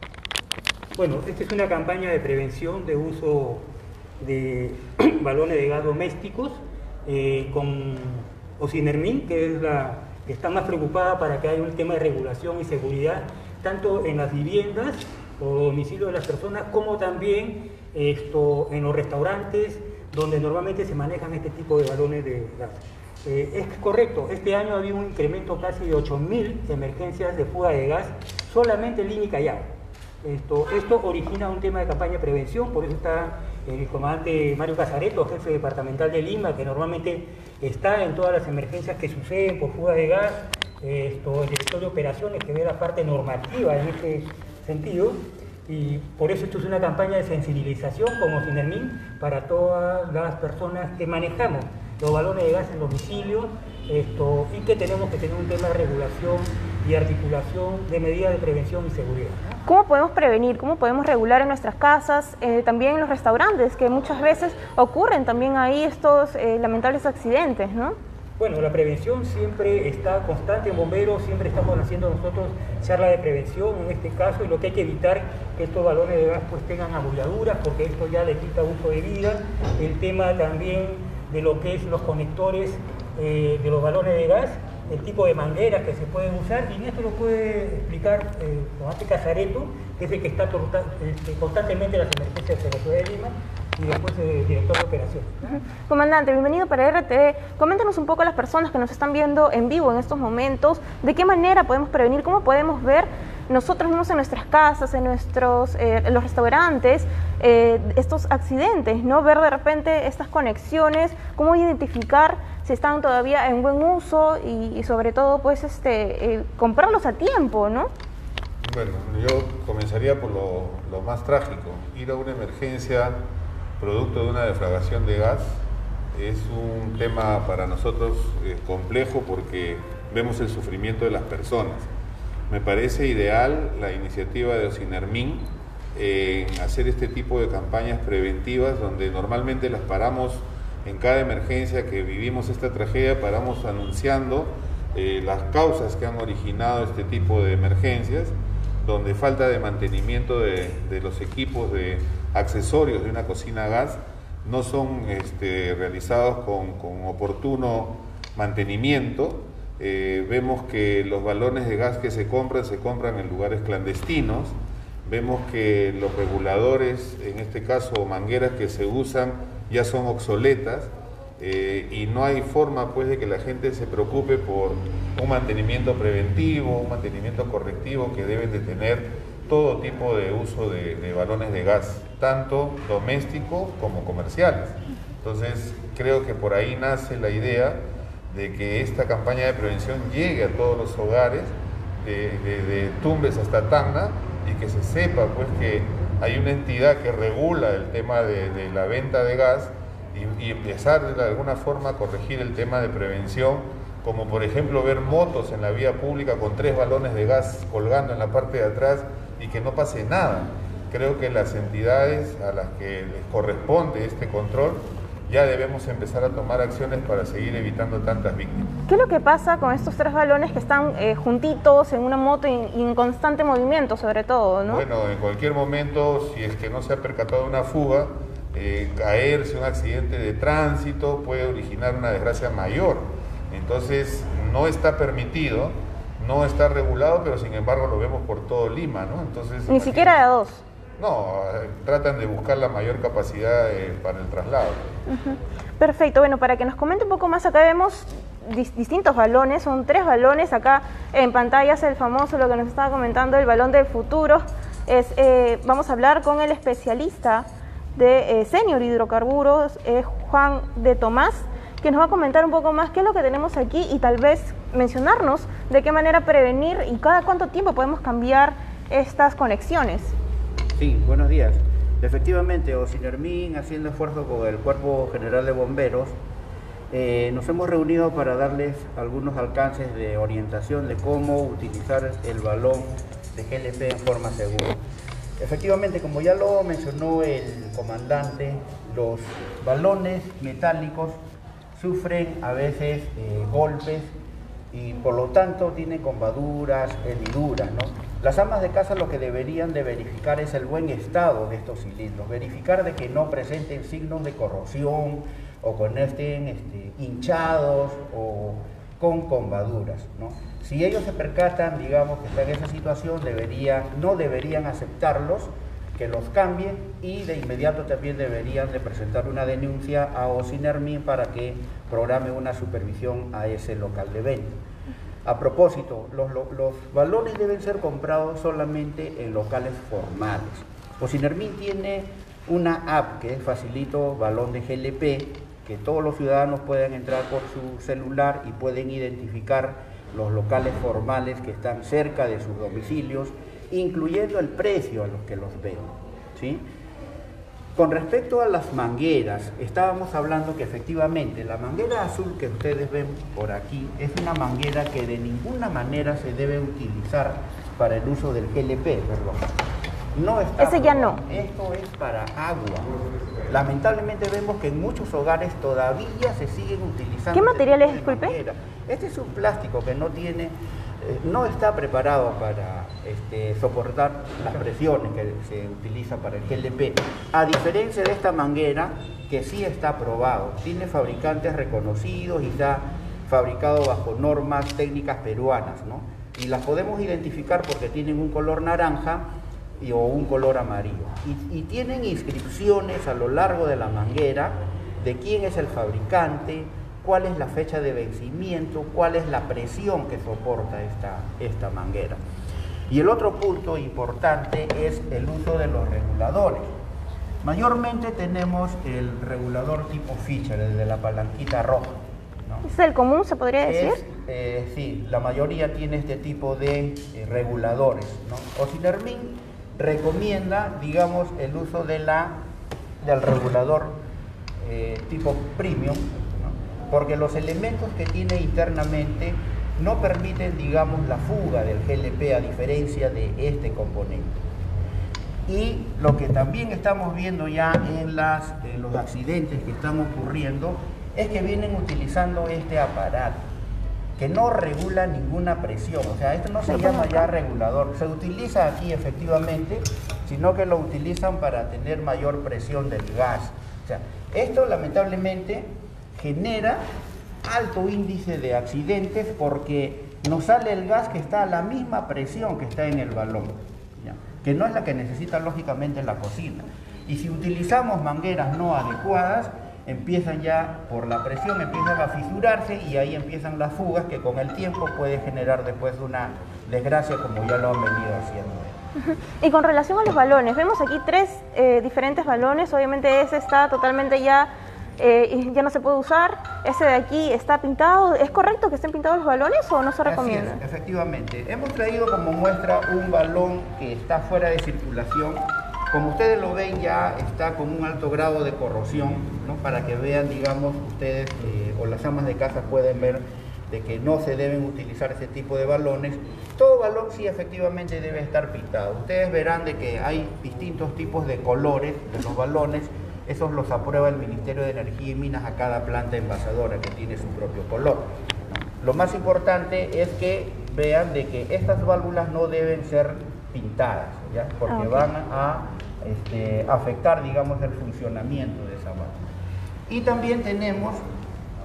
Bueno, esta es una campaña de prevención de uso de balones de gas domésticos eh, con Ocinermin, que es la que está más preocupada para que haya un tema de regulación y seguridad, tanto en las viviendas o domicilios de las personas, como también esto, en los restaurantes, donde normalmente se manejan este tipo de balones de gas. Eh, es correcto, este año había un incremento casi de 8.000 emergencias de fuga de gas solamente en Lima y Callao. Esto, esto origina un tema de campaña de prevención, por eso está el comandante Mario Casareto, jefe departamental de Lima, que normalmente está en todas las emergencias que suceden por fuga de gas, esto, el director de operaciones que ve la parte normativa en este sentido, y por eso esto es una campaña de sensibilización como Sinermin para todas las personas que manejamos los balones de gas en domicilio esto, y que tenemos que tener un tema de regulación y articulación de medidas de prevención y seguridad. ¿Cómo podemos prevenir? ¿Cómo podemos regular en nuestras casas? Eh, también en los restaurantes, que muchas veces ocurren también ahí estos eh, lamentables accidentes, ¿no? Bueno, la prevención siempre está constante en bomberos, siempre estamos haciendo nosotros charla de prevención en este caso y lo que hay que evitar que estos balones de gas pues tengan abolladuras porque esto ya le quita uso de vida. El tema también de lo que es los conectores eh, de los balones de gas, el tipo de mangueras que se pueden usar, y esto lo puede explicar eh, Tomás Casareto, que es el que está constantemente en las emergencias de la ciudad de Lima, y después el director de operaciones. Comandante, bienvenido para RTV. Coméntanos un poco a las personas que nos están viendo en vivo en estos momentos, de qué manera podemos prevenir, cómo podemos ver nosotros mismos en nuestras casas, en nuestros eh, en los restaurantes, eh, estos accidentes, ¿no? Ver de repente estas conexiones, cómo identificar si están todavía en buen uso y, sobre todo, pues, este, eh, comprarlos a tiempo, ¿no? Bueno, yo comenzaría por lo, lo, más trágico. Ir a una emergencia producto de una defragación de gas es un tema para nosotros complejo porque vemos el sufrimiento de las personas. Me parece ideal la iniciativa de Ocinermin en hacer este tipo de campañas preventivas donde normalmente las paramos en cada emergencia que vivimos esta tragedia, paramos anunciando eh, las causas que han originado este tipo de emergencias, donde falta de mantenimiento de, los equipos de accesorios de una cocina a gas no son este, realizados con, oportuno mantenimiento. Eh, vemos que los balones de gas que se compran se compran en lugares clandestinos, vemos que los reguladores, en este caso mangueras que se usan, ya son obsoletas eh, y no hay forma pues de que la gente se preocupe por un mantenimiento preventivo, un mantenimiento correctivo que deben de tener todo tipo de uso de, de balones de gas, tanto doméstico como comerciales. Entonces creo que por ahí nace la idea de que esta campaña de prevención llegue a todos los hogares, de, Tumbes hasta Tacna, y que se sepa pues que hay una entidad que regula el tema de, la venta de gas y, empezar de alguna forma a corregir el tema de prevención, como por ejemplo ver motos en la vía pública con tres balones de gas colgando en la parte de atrás y que no pase nada. Creo que las entidades a las que les corresponde este control ya debemos empezar a tomar acciones para seguir evitando tantas víctimas. ¿Qué es lo que pasa con estos tres balones que están eh, juntitos en una moto y, en constante movimiento sobre todo? ¿no? Bueno, en cualquier momento, si es que no se ha percatado una fuga, eh, caerse un accidente de tránsito puede originar una desgracia mayor. Entonces, no está permitido, no está regulado, pero sin embargo lo vemos por todo Lima, ¿no? Entonces, Ni siquiera de dos. No, tratan de buscar la mayor capacidad eh, para el traslado. Perfecto, bueno, para que nos comente un poco más, acá vemos distintos balones, son tres balones, acá en pantalla es el famoso, lo que nos estaba comentando, el balón del futuro. Es, eh, vamos a hablar con el especialista de eh, Senior Hidrocarburos, Juan de Tomás, que nos va a comentar un poco más qué es lo que tenemos aquí y tal vez mencionarnos de qué manera prevenir y cada cuánto tiempo podemos cambiar estas conexiones. Sí, buenos días. Efectivamente, Ocinermin, haciendo esfuerzo con el Cuerpo General de Bomberos, eh, nos hemos reunido para darles algunos alcances de orientación de cómo utilizar el balón de GLP en forma segura. Efectivamente, como ya lo mencionó el comandante, los balones metálicos sufren a veces eh, golpes y por lo tanto tienen combaduras, hendiduras. Las amas de casa lo que deberían de verificar es el buen estado de estos cilindros, verificar de que no presenten signos de corrosión o que estén este, hinchados o con combaduras. Si ellos se percatan, digamos, que están en esa situación, no deberían aceptarlos, que los cambien y de inmediato también deberían de presentar una denuncia a Ocinermin para que programe una supervisión a ese local de venta. A propósito, los, los balones deben ser comprados solamente en locales formales. Ocinermin tiene una app que es Facilito Balón de GLP, que todos los ciudadanos pueden entrar por su celular y pueden identificar los locales formales que están cerca de sus domicilios, incluyendo el precio a los que los ven. ¿sí? Con respecto a las mangueras, estábamos hablando que efectivamente la manguera azul que ustedes ven por aquí es una manguera que de ninguna manera se debe utilizar para el uso del GLP, perdón. No está Ese ya no. Esto es para agua. Lamentablemente vemos que en muchos hogares todavía se siguen utilizando. ¿Qué material es, disculpe? Este es un plástico que no tiene, eh, no está preparado para este, soportar las presiones que se utiliza para el GLP. A diferencia de esta manguera, que sí está aprobado, tiene fabricantes reconocidos y está fabricado bajo normas técnicas peruanas, ¿no? Y las podemos identificar porque tienen un color naranja y, o un color amarillo. Y, y tienen inscripciones a lo largo de la manguera de quién es el fabricante, cuál es la fecha de vencimiento, cuál es la presión que soporta esta, esta manguera. Y el otro punto importante es el uso de los reguladores. Mayormente tenemos el regulador tipo Fischer, el de la palanquita roja. ¿Es el común, se podría decir? Eh, sí, la mayoría tiene este tipo de eh, reguladores. ¿no? Ocinermin recomienda, digamos, el uso de la, del regulador eh, tipo premium, porque los elementos que tiene internamente no permiten, digamos, la fuga del GLP a diferencia de este componente. Y lo que también estamos viendo ya en, las, los accidentes que están ocurriendo es que vienen utilizando este aparato que no regula ninguna presión, o sea, esto no se llama ya regulador, se utiliza aquí efectivamente, sino que lo utilizan para tener mayor presión del gas. O sea, esto lamentablemente genera alto índice de accidentes porque nos sale el gas que está a la misma presión que está en el balón, que no es la que necesita lógicamente la cocina. Y si utilizamos mangueras no adecuadas, empiezan ya, por la presión, empiezan a fisurarse y ahí empiezan las fugas que con el tiempo puede generar después una desgracia como ya lo han venido haciendo. Y con relación a los balones, vemos aquí tres eh, diferentes balones, obviamente ese está totalmente ya eh, ya no se puede usar, ese de aquí está pintado. ¿Es correcto que estén pintados los balones o no se recomienda? efectivamente. Hemos traído como muestra un balón que está fuera de circulación. Como ustedes lo ven ya está con un alto grado de corrosión, ¿no? para que vean, digamos, ustedes eh, o las amas de casa pueden ver de que no se deben utilizar ese tipo de balones. Todo balón sí efectivamente debe estar pintado. Ustedes verán de que hay distintos tipos de colores de los balones esos los aprueba el Ministerio de Energía y Minas a cada planta envasadora que tiene su propio color. Lo más importante es que vean de que estas válvulas no deben ser pintadas, ¿ya? porque ah, van a este, afectar, digamos, el funcionamiento de esa válvula. Y también tenemos